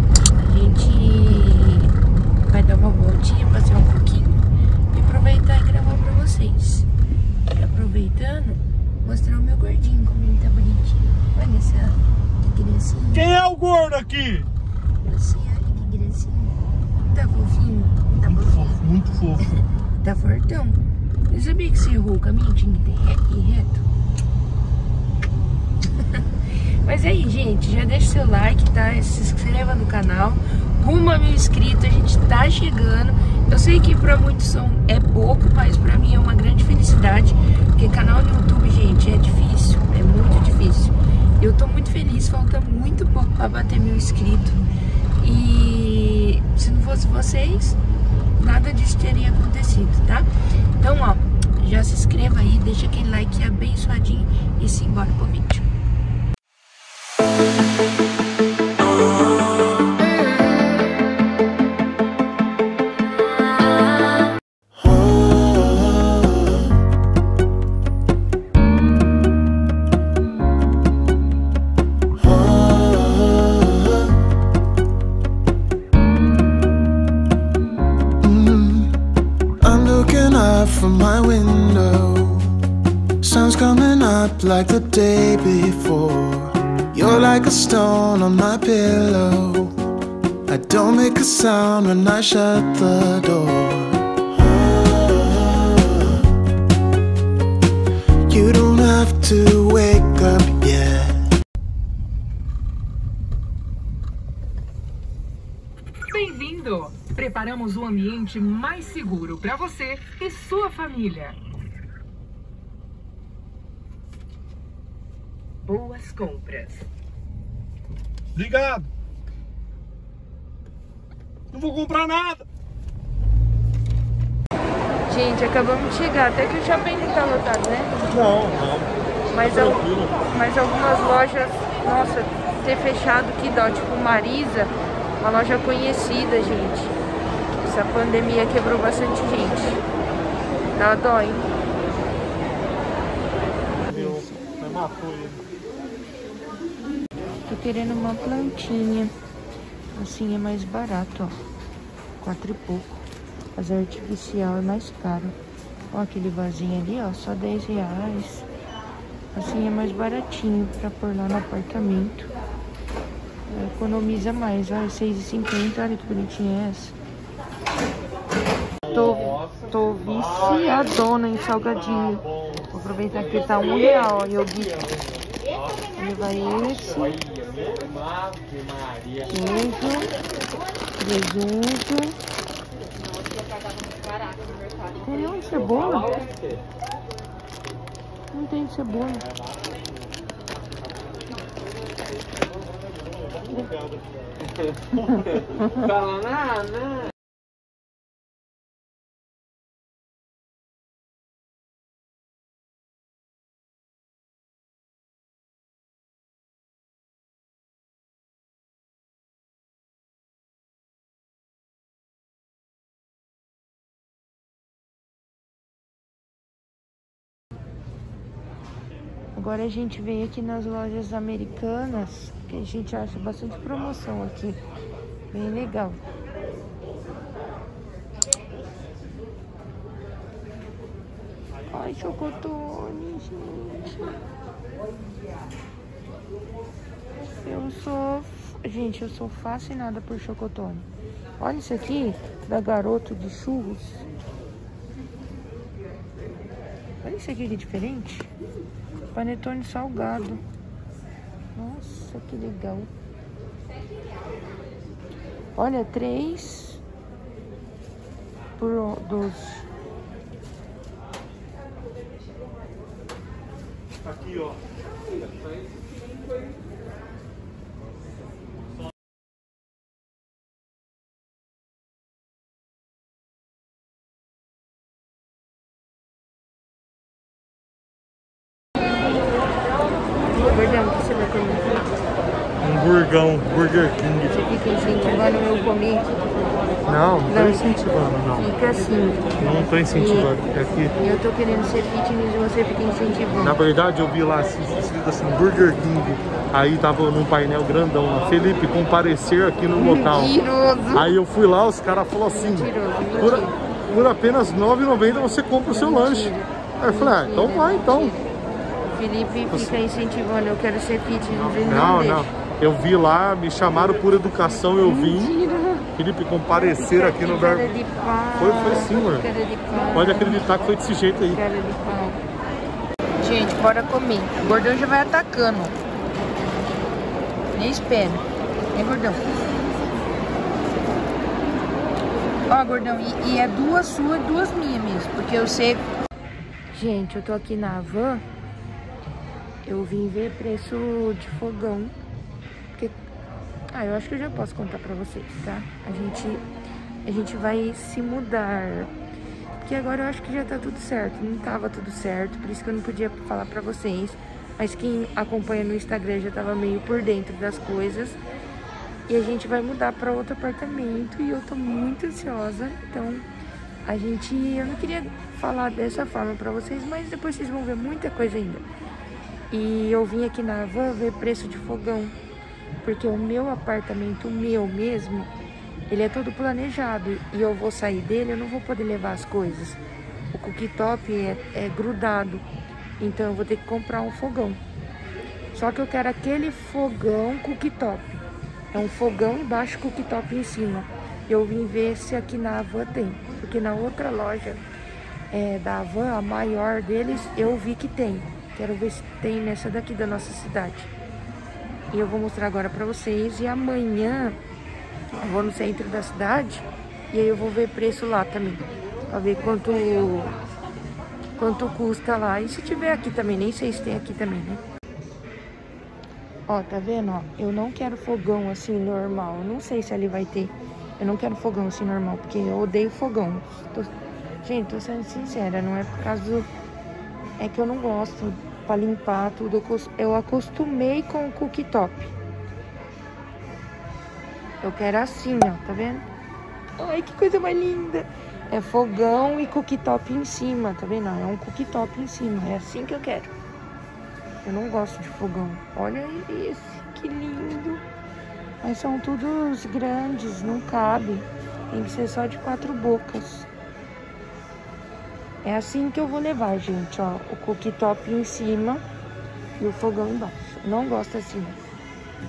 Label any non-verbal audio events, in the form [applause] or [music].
A gente vai dar uma voltinha, passear um pouquinho e aproveitar e gravar pra vocês. E aproveitando, mostrar o meu gordinho, como ele tá bonitinho. Olha essa que gracinha. Quem é o gordo aqui? Você, olha que gracinha. Tá fofinho? Tá Muito fofinho? fofo, muito fofo. [laughs] Tá fortão. Eu sabia que você errou o caminho, tinha que ter re- ir reto. [laughs] Mas é aí, gente, já deixa o seu like, tá? Se inscreva no canal. Rumo a mil inscritos, a gente tá chegando. Eu sei que pra muitos são, é pouco, mas pra mim é uma grande felicidade. Porque canal no YouTube, gente, é difícil, é muito difícil. Eu tô muito feliz, falta muito pouco pra bater mil inscritos. E se não fosse vocês, nada disso teria acontecido, tá? Então, ó, já se inscreva aí, deixa aquele like abençoadinho e simbora pro like the day before. You're like a stone on my pillow. I don't make a sound when I shut the door. You don't have to wake up yet. Bem-vindo! Preparamos um ambiente mais seguro para você e sua família. Boas compras. Obrigado. Não vou comprar nada. Gente, acabamos de chegar, até que o shopping não tá lotado, né? Não, não. Mas, al- Tranquilo. mas algumas lojas, nossa, ter fechado que dó, tipo Marisa, uma loja conhecida, gente. Essa pandemia quebrou bastante gente. Dá dó, hein? Meu, mas matou ele. Querendo uma plantinha. Assim é mais barato, ó. Quatro e pouco. Mas artificial é mais caro. Ó, aquele vasinho ali, ó, só 10 reais. Assim é mais baratinho pra pôr lá no apartamento. É, Economiza mais, ó, 6,50. Olha que bonitinha é essa. Tô, tô viciadona em salgadinho. Vou aproveitar que tá um real, ó, iogurte. Vou levar esse. Queijo. Presunto. Tem não cebola? Não tem cebola. Agora a gente vem aqui nas lojas americanas, que a gente acha bastante promoção aqui. Bem legal. Ai, chocotone, gente. Eu sou. Gente, eu sou fascinada por chocotone. Olha isso aqui, da Garoto de Churros. Olha isso aqui que diferente. Panetone salgado. Nossa, que legal. Olha, três por 12. Aqui, ó. Gordão, o que você vai comer? Hamburgão, Burger King. Você fica incentivando eu comer. Não, não tô Não. incentivando, não. Fica assim. Não tô incentivando. É que, Eu tô querendo ser fitness e você fica incentivando. na verdade, eu vi lá assim, escrito assim, Burger King. Aí tava num painel grandão lá, Felipe, comparecer aqui no local. Mentiroso. Aí eu fui lá, os caras falaram assim, Mentiroso, por, mentira. por apenas R$ 9,90 você compra o seu lanche. Aí eu falei, ah, então vai então. Felipe fica incentivando, eu quero ser fitness não, Não, não. Eu vi lá, me chamaram por educação, eu vim. Felipe, comparecer aqui no pau. Foi- foi sim, mano. Pode acreditar que foi desse jeito aí. Gente, bora comer. O gordão já vai atacando. Nem espera. Vem, gordão. Ó, gordão, e, e é duas suas e duas minhas mesmo. Porque eu sei. Gente, eu tô aqui na van. Eu vim ver preço de fogão. Ah, eu acho que eu já posso contar pra vocês, tá? A gente. A gente vai se mudar. Porque agora eu acho que já tá tudo certo. Não tava tudo certo, por isso que eu não podia falar pra vocês. Mas quem acompanha no Instagram já tava meio por dentro das coisas. E a gente vai mudar pra outro apartamento e eu tô muito ansiosa. Então, a gente. Eu não queria falar dessa forma pra vocês, mas depois vocês vão ver muita coisa ainda. E eu vim aqui na van ver preço de fogão. Porque o meu apartamento, o meu mesmo, ele é todo planejado. E eu vou sair dele, eu não vou poder levar as coisas. O cooktop é, é grudado. Então eu vou ter que comprar um fogão. Só que eu quero aquele fogão cooktop. É um fogão embaixo, cooktop em cima. Eu vim ver se aqui na Havan tem. Porque na outra loja é, da Havan, a maior deles, eu vi que tem. Quero ver se tem nessa daqui da nossa cidade. E eu vou mostrar agora pra vocês. E amanhã eu vou no centro da cidade e aí eu vou ver preço lá também. Pra ver quanto quanto custa lá. E se tiver aqui também, nem sei se tem aqui também, né? Ó, tá vendo? Ó, eu não quero fogão assim normal. Eu não sei se ali vai ter. Eu não quero fogão assim normal, porque eu odeio fogão. Tô- Gente, tô sendo sincera, não é por causa do. É que eu não gosto pra limpar tudo. Eu acostumei com o cooktop. Eu quero assim, ó, tá vendo? Ai, que coisa mais linda! É fogão e cooktop em cima, tá vendo? É um cooktop em cima, é assim que eu quero. Eu não gosto de fogão. Olha esse, que lindo! Mas são todos grandes, não cabe. Tem que ser só de quatro bocas. É assim que eu vou levar, gente, ó. O cooktop em cima e o fogão embaixo. Não gosto assim.